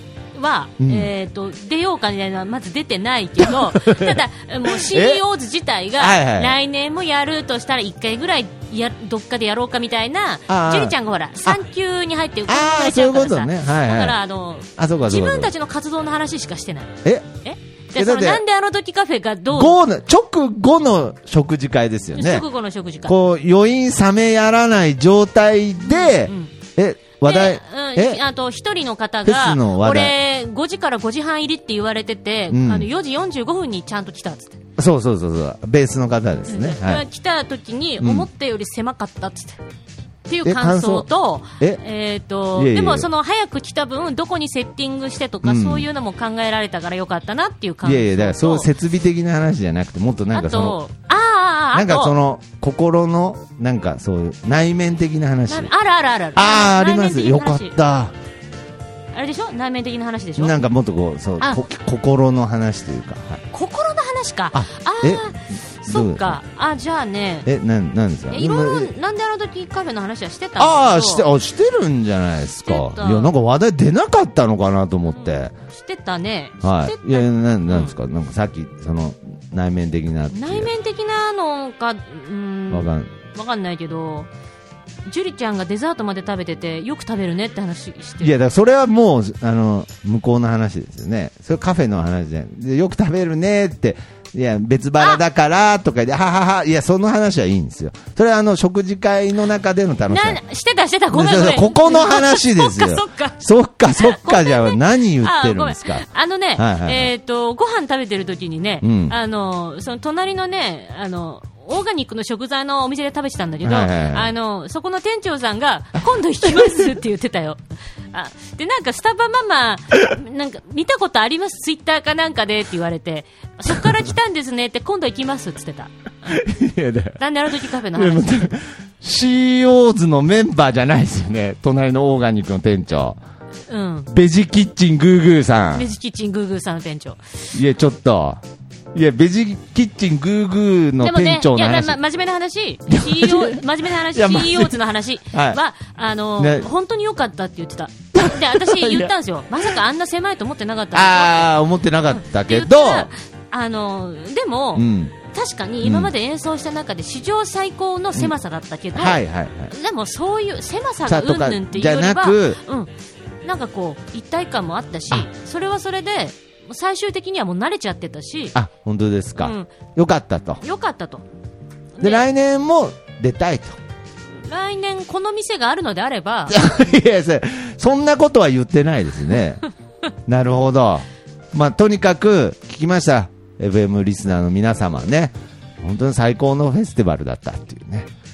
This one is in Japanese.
はうんえっ、と、出ようかみたいなのはまず出てないけ ど、ただ、もう CEOs 自体が、はいはい来年もやるとしたら1回ぐらいや、どっかでやろうかみたいな、ジああュリちゃんがほら、産休に入って受ああれちゃうからそういさ、うことねはいはいだから、あの、あ、そうか、自そうか。そう分かたちの活動の話しかしてない。えええでそだっのてなんであの時カフェがどう、午後の直後の食事会ですよね直後の食事会。こう余韻冷めやらない状態で、うんえ話題、でうん、えあと一人の方フェスが、の話題俺、5時から5時半入りって言われてて、うんあの4時45分にちゃんと来たっつって、そうそうそうそうベースの方ですね、は来た時に、うん思ったより狭かったっつって。っていえう感想と、感想えっ、と、いやいやいでやもその早く来た分、どこにセッティングしてとか、うんそういうのも考えられたからよかったなっていう感い、い想と。やいやだからそういう設備的な話じゃなくてもっとなんかあそのと、あああああなんかとその心のなんかそういう内面的な話なあるあるあるある。ああーあり内ま面す的なよかっ話たあれでしょ内面的な話でしょなんかもっとこうそうあこ心の話というか、はい心の話か。ああえあ、そっか。あ、じゃあね、えなんなんですかいろいでろもなんであの時カフェの話はしてたんだけどああしてあしてるんじゃないですかいしてたやなんか話題出なかったのかなと思って、してたね、はしてい、いや、なん、なんですか、なんかさっき、その内面的なっていう。内面的なのかうんわかんわかんないけど樹里ちゃんがデザートまで食べててよく食べるねって話しているや、だから、それはもう、あの、向こうの話ですよね。それカフェの話じゃん。でよく食べるねって。いや、別腹だからとかで、はははいや、その話はいいんですよ。それはあの、食事会の中での楽しさ。なしてたしてたごめんごそうめそうんここの話ですよ。 そっかそっかそっか、そっか、じゃあ何言ってるんですあかごめ。あのね、はいはいはいえっ、と、ご飯食べてる時にね、うんあの、その隣のね、あの、オーガニックの食材のお店で食べてたんだけど、はいはいはいあの、そこの店長さんが、今度行きますって言ってたよ。あで、なんか、スタバママ、なんか、見たことありますツイッターかなんかでって言われて、そこから来たんですねって、今度行きますって言ってた。いやだ よなんであの時カフェのでも話。 CEOs のメンバーじゃないですよね、隣のオーガニックの店長、うん。ベジキッチングーグーさんベ、ジキッチングーグーさんの店長。いや、ちょっと、いや、ベジキッチングーグーのでもね店、長いのや、だ話、ま、真面目な話、CEO、真面目ない話、や真面目 CEOs の話はいは、あの、ね本当に良かったって言ってた。で、 私言ったんですよ。まさかあんな狭いと思ってなかったんだあー、思ってなかったってけ言ったど、らあの、でも、うん、確かに今まで演奏した中で史上最高の狭さだったけど、はいはいはい。でもそういう狭さがさとうんかぬんっていうよりじゃなは、くうん、なんかこう、一体感もあったしあ、それはそれで、最終的にはもう慣れちゃってたし、あ、本当ですか。うんよかったと。よかったと。で、来年も出たいと。 来年この店があるのであれば、いや、それそんなことは言ってないで すね。なるほど。まあ、とにかく、聞きました。FM リスナーの皆様ね。本当に最高のフェスティバルだったっていうね。